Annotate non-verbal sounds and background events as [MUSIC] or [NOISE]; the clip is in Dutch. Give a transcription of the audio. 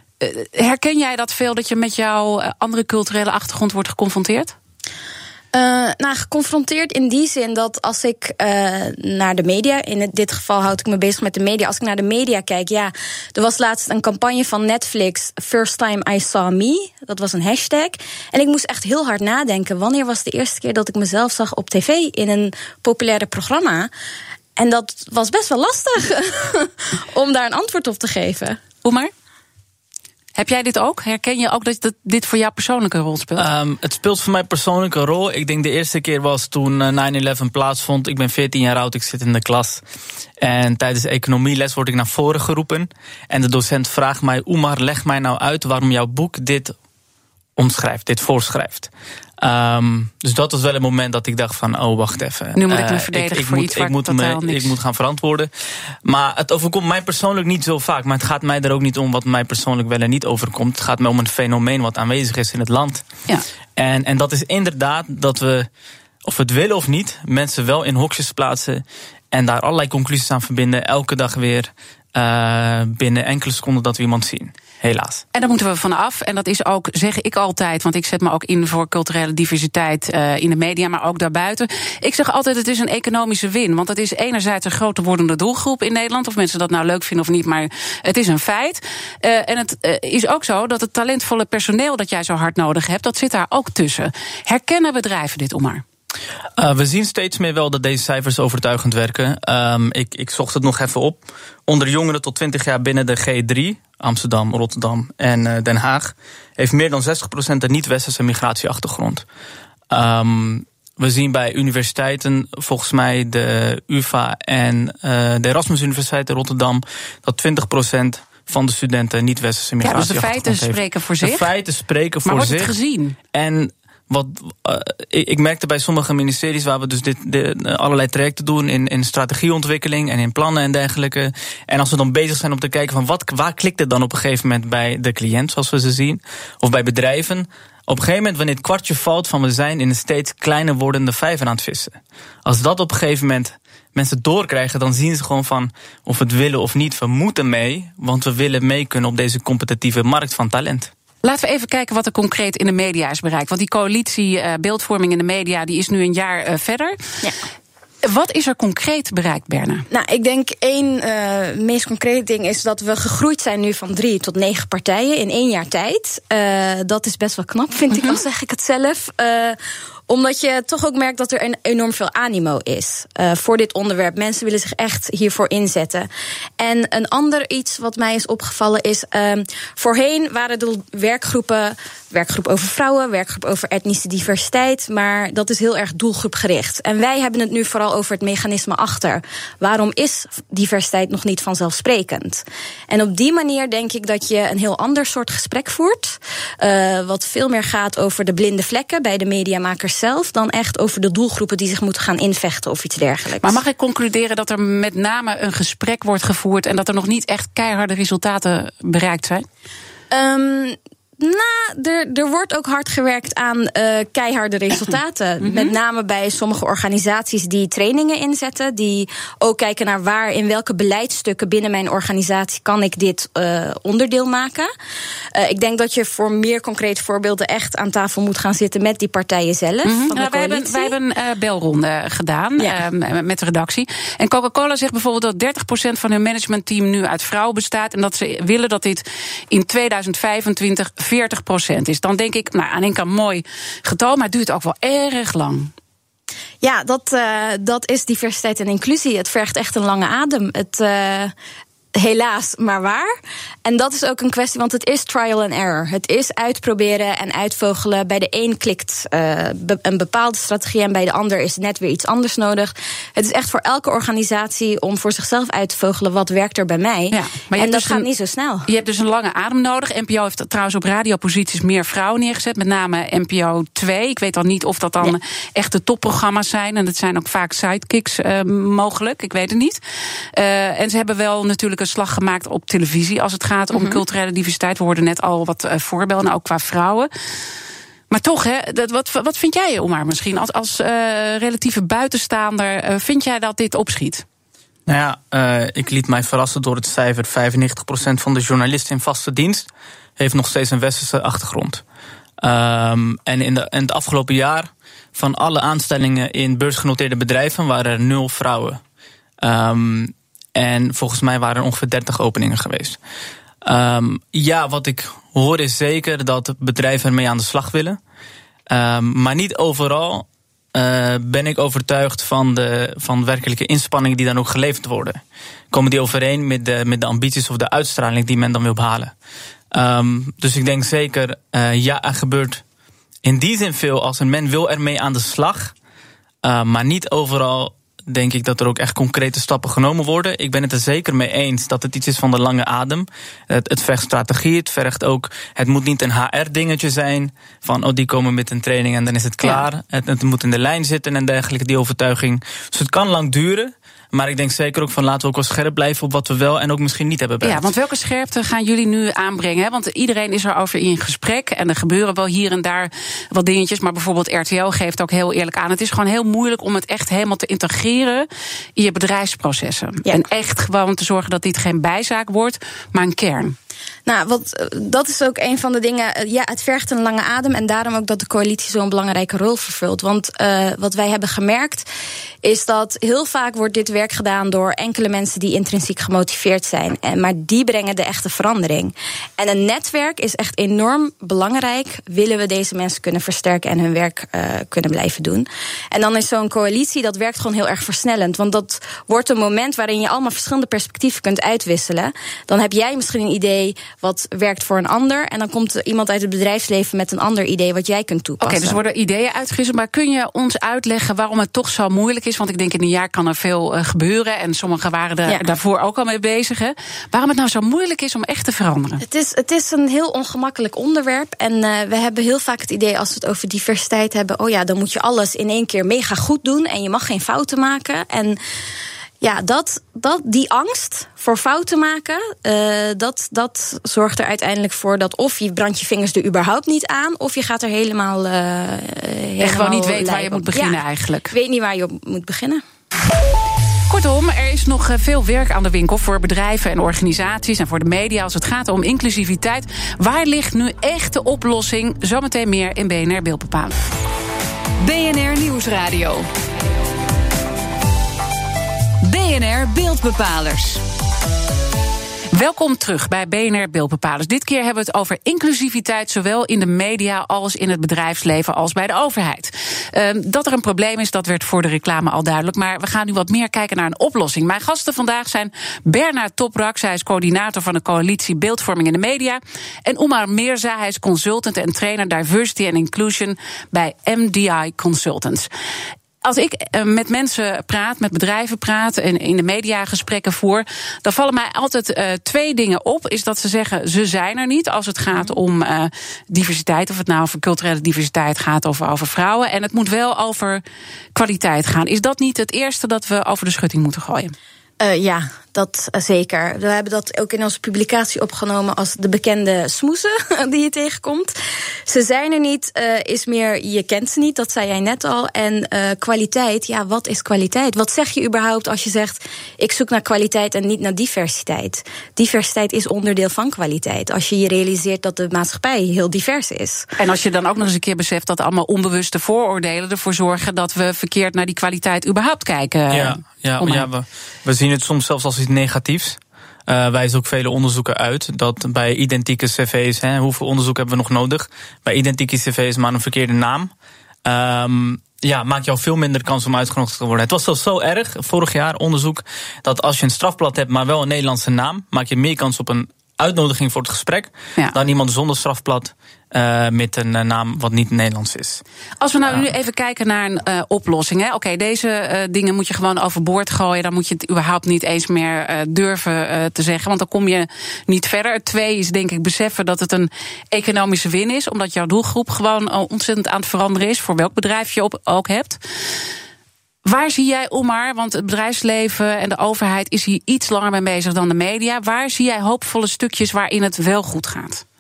herken jij dat veel dat je met jouw andere culturele achtergrond wordt geconfronteerd? Uh, nou, geconfronteerd in die zin dat als ik uh, naar de media, in dit geval houd ik me bezig met de media, als ik naar de media kijk, ja, er was laatst een campagne van Netflix, First Time I Saw Me, dat was een hashtag. En ik moest echt heel hard nadenken, wanneer was de eerste keer dat ik mezelf zag op tv in een populaire programma? En dat was best wel lastig [LAUGHS] om daar een antwoord op te geven. Hoe maar? Heb jij dit ook? Herken je ook dat dit voor jou persoonlijke rol speelt? Um, het speelt voor mij persoonlijke rol. Ik denk de eerste keer was toen 9-11 uh, plaatsvond. Ik ben 14 jaar oud, ik zit in de klas. En tijdens economieles word ik naar voren geroepen. En de docent vraagt mij: Oemar, leg mij nou uit waarom jouw boek dit omschrijft, dit voorschrijft. Um, dus dat was wel een moment dat ik dacht van, oh wacht even. Nu moet ik me verdedigen uh, ik, ik voor moet, iets ik moet, me, ik moet gaan verantwoorden. Maar het overkomt mij persoonlijk niet zo vaak. Maar het gaat mij er ook niet om wat mij persoonlijk wel en niet overkomt. Het gaat mij om een fenomeen wat aanwezig is in het land. Ja. En, en dat is inderdaad dat we, of we het willen of niet, mensen wel in hokjes plaatsen. En daar allerlei conclusies aan verbinden. Elke dag weer uh, binnen enkele seconden dat we iemand zien. Helaas. En daar moeten we vanaf. En dat is ook, zeg ik altijd, want ik zet me ook in voor culturele diversiteit uh, in de media, maar ook daarbuiten. Ik zeg altijd: het is een economische win. Want het is enerzijds een groter wordende doelgroep in Nederland. Of mensen dat nou leuk vinden of niet, maar het is een feit. Uh, en het uh, is ook zo dat het talentvolle personeel dat jij zo hard nodig hebt, dat zit daar ook tussen. Herkennen bedrijven dit, Omar? Uh, we zien steeds meer wel dat deze cijfers overtuigend werken. Um, ik, ik zocht het nog even op. Onder jongeren tot 20 jaar binnen de G3, Amsterdam, Rotterdam en uh, Den Haag, heeft meer dan 60% een niet-westerse migratieachtergrond. Um, we zien bij universiteiten, volgens mij de UVA en uh, de Erasmus Universiteit in Rotterdam, dat 20% van de studenten niet-westerse migratie. Ja, dus de feiten spreken voor zich. De feiten spreken voor maar zich. Maar wordt het gezien? En wat, uh, ik, merkte bij sommige ministeries waar we dus dit, de, allerlei trajecten doen in, in strategieontwikkeling en in plannen en dergelijke. En als we dan bezig zijn om te kijken van wat, waar klikt het dan op een gegeven moment bij de cliënt, zoals we ze zien, of bij bedrijven. Op een gegeven moment, wanneer het kwartje valt van we zijn in een steeds kleiner wordende vijver aan het vissen. Als dat op een gegeven moment mensen doorkrijgen, dan zien ze gewoon van of we het willen of niet, we moeten mee, want we willen mee kunnen op deze competitieve markt van talent. Laten we even kijken wat er concreet in de media is bereikt. Want die coalitie uh, beeldvorming in de media die is nu een jaar uh, verder. Ja. Wat is er concreet bereikt, Berna? Nou, ik denk één uh, meest concrete ding is dat we gegroeid zijn nu van drie tot negen partijen in één jaar tijd. Uh, dat is best wel knap, vind ik, al zeg ik het zelf. Omdat je toch ook merkt dat er een enorm veel animo is uh, voor dit onderwerp. Mensen willen zich echt hiervoor inzetten. En een ander iets wat mij is opgevallen is. Uh, voorheen waren de werkgroepen. Werkgroep over vrouwen, werkgroep over etnische diversiteit. Maar dat is heel erg doelgroepgericht. En wij hebben het nu vooral over het mechanisme achter. Waarom is diversiteit nog niet vanzelfsprekend? En op die manier denk ik dat je een heel ander soort gesprek voert. Uh, wat veel meer gaat over de blinde vlekken bij de mediamakers zelf dan echt over de doelgroepen die zich moeten gaan invechten of iets dergelijks. Maar mag ik concluderen dat er met name een gesprek wordt gevoerd en dat er nog niet echt keiharde resultaten bereikt zijn? Um, nou, er, er wordt ook hard gewerkt aan uh, keiharde resultaten. Mm -hmm. Met name bij sommige organisaties die trainingen inzetten. Die ook kijken naar waar, in welke beleidsstukken binnen mijn organisatie kan ik dit uh, onderdeel maken. Uh, ik denk dat je voor meer concrete voorbeelden echt aan tafel moet gaan zitten met die partijen zelf. Mm -hmm. nou, wij, hebben, wij hebben een belronde gedaan ja. met de redactie. En Coca-Cola zegt bijvoorbeeld dat 30% van hun managementteam nu uit vrouwen bestaat. En dat ze willen dat dit in 2025 40% is. Dan denk ik, nou, aan één kant mooi getal, maar duurt ook wel erg lang. Ja, dat, uh, dat is diversiteit en inclusie. Het vergt echt een lange adem. Het, uh, helaas maar waar. En dat is ook een kwestie, want het is trial and error. Het is uitproberen en uitvogelen. Bij de een klikt uh, een bepaalde strategie en bij de ander is net weer iets anders nodig. Het is echt voor elke organisatie om voor zichzelf uit te vogelen wat werkt er bij mij. Ja, maar en dat dus gaat een, niet zo snel. Je hebt dus een lange adem nodig. NPO heeft trouwens op radioposities meer vrouwen neergezet, met name NPO 2. Ik weet dan niet of dat dan ja. echte topprogramma's zijn. En het zijn ook vaak sidekicks uh, mogelijk. Ik weet het niet. Uh, en ze hebben wel natuurlijk een slag gemaakt op televisie als het gaat om mm -hmm. culturele diversiteit. We hoorden net al wat uh, voorbeelden, ook qua vrouwen. Maar toch, hè, dat, wat, wat vind jij, Omar, misschien als, als uh, relatieve buitenstaander? Uh, vind jij dat dit opschiet? Nou ja, uh, ik liet mij verrassen door het cijfer. 95% van de journalisten in vaste dienst heeft nog steeds een westerse achtergrond. Um, en in, de, in het afgelopen jaar, van alle aanstellingen in beursgenoteerde bedrijven, waren er nul vrouwen. Um, en volgens mij waren er ongeveer 30 openingen geweest. Um, ja, wat ik hoor is zeker dat bedrijven ermee aan de slag willen. Um, maar niet overal uh, ben ik overtuigd van de van werkelijke inspanningen die dan ook geleverd worden. Komen die overeen met de, met de ambities of de uitstraling die men dan wil behalen? Um, dus ik denk zeker, uh, ja, er gebeurt in die zin veel als een men wil ermee aan de slag. Maar niet overal denk ik dat er ook echt concrete stappen genomen worden. Ik ben het er zeker mee eens dat het iets is van de lange adem. Het, het vergt strategie, het vergt ook. Het moet niet een HR-dingetje zijn. Van oh, die komen met een training en dan is het klaar. Ja. Het, het moet in de lijn zitten en dergelijke, die overtuiging. Dus het kan lang duren. Maar ik denk zeker ook van laten we ook wel scherp blijven op wat we wel en ook misschien niet hebben bereikt. Ja, want welke scherpte gaan jullie nu aanbrengen? Want iedereen is erover in gesprek en er gebeuren wel hier en daar wat dingetjes. Maar bijvoorbeeld RTL geeft ook heel eerlijk aan. Het is gewoon heel moeilijk om het echt helemaal te integreren in je bedrijfsprocessen. Ja. En echt gewoon te zorgen dat dit geen bijzaak wordt, maar een kern. Nou, wat, dat is ook een van de dingen. Ja, het vergt een lange adem. En daarom ook dat de coalitie zo'n belangrijke rol vervult. Want uh, wat wij hebben gemerkt, is dat heel vaak wordt dit werk gedaan door enkele mensen die intrinsiek gemotiveerd zijn. En, maar die brengen de echte verandering. En een netwerk is echt enorm belangrijk. Willen we deze mensen kunnen versterken en hun werk kunnen blijven doen. En dan is zo'n coalitie, dat werkt gewoon heel erg versnellend. Want dat wordt een moment waarin je allemaal verschillende perspectieven kunt uitwisselen. Dan heb jij misschien een idee idee wat werkt voor een ander. En dan komt iemand uit het bedrijfsleven met een ander idee wat jij kunt Oké, toepassen. dus worden ideeën uitgewisseld. Maar kun je ons uitleggen waarom het toch zo moeilijk is? Want ik denk in een jaar kan er veel eh, gebeuren. En sommigen waren er Ja. daarvoor ook al mee bezig. Hè? Waarom het nou zo moeilijk is om echt te veranderen? Het is, het is een heel ongemakkelijk onderwerp. En eh, we hebben heel vaak het idee als we het over diversiteit hebben. Oh ja, dan moet je alles in één keer mega goed doen. En je mag geen fouten maken. En ja, dat, dat, die angst voor fouten maken. eh, dat, dat zorgt er uiteindelijk voor dat of je brandt je vingers er überhaupt niet aan. Of je gaat er helemaal. eh En helemaal gewoon niet weet waar je moet beginnen Ja, eigenlijk. Ik weet niet waar je op moet beginnen. Kortom, er is nog eh, veel werk aan de winkel voor bedrijven en organisaties en voor de media als het gaat om inclusiviteit. Waar ligt nu echt de oplossing? Zometeen meer in BNR Beeld bepalen. BNR Nieuwsradio. BNR Beeldbepalers. Welkom terug bij BNR Beeldbepalers. Dit keer hebben we het over inclusiviteit, zowel in de media als in het bedrijfsleven als bij de overheid. Ehm, dat er een probleem is, dat werd voor de reclame al duidelijk. Maar we gaan nu wat meer kijken naar een oplossing. Mijn gasten vandaag zijn Bernard Toprak, zij is coördinator van de coalitie Beeldvorming in de Media. En Omar Meerza, hij is consultant en trainer Diversity and Inclusion bij MDI Consultants als ik eh, met mensen praat, met bedrijven praat en in de media gesprekken voer, dan vallen mij altijd eh, twee dingen op. Is dat ze zeggen ze zijn er niet als het gaat om eh, diversiteit, of het nou over culturele diversiteit gaat of over vrouwen. En het moet wel over kwaliteit gaan. Is dat niet het eerste dat we over de schutting moeten gooien? Eh, ja, dat eh, zeker. We hebben dat ook in onze publicatie opgenomen als de bekende smoesen [LAUGHS] die je tegenkomt. Ze zijn er niet, eh, is meer je kent ze niet, dat zei jij net al. En eh, kwaliteit, ja, wat is kwaliteit? Wat zeg je überhaupt als je zegt ik zoek naar kwaliteit en niet naar diversiteit? Diversiteit is onderdeel van kwaliteit. Als je je realiseert dat de maatschappij heel divers is. En als je dan ook nog eens een keer beseft dat allemaal onbewuste vooroordelen ervoor zorgen dat we verkeerd naar die kwaliteit überhaupt kijken. Ja, ja, ja we, we zien het soms zelfs als iets negatiefs. Eh wijzen ook vele onderzoeken uit dat bij identieke cv's, hè, hoeveel onderzoek hebben we nog nodig? Bij identieke cv's maar een verkeerde naam. ehm, ja, maakt jou veel minder kans om uitgenodigd te worden. Het was zelfs zo erg, vorig jaar onderzoek, dat als je een strafblad hebt, maar wel een Nederlandse naam, maak je meer kans op een uitnodiging voor het gesprek Ja. dan iemand zonder strafblad eh, met een eh, naam wat niet Nederlands is. Als we nou nu even kijken naar een eh, oplossing. Oké, deze dingen moet je gewoon overboord gooien. Dan moet je het überhaupt niet eens meer durven te zeggen. Want dan kom je niet verder. Twee is denk ik beseffen dat het een economische win is. Omdat jouw doelgroep gewoon ontzettend aan het veranderen is. Voor welk bedrijf je op, ook hebt. Waar zie jij, Omar, want het bedrijfsleven en de overheid is hier iets langer mee bezig dan de media. Waar zie jij hoopvolle stukjes waarin het wel goed gaat?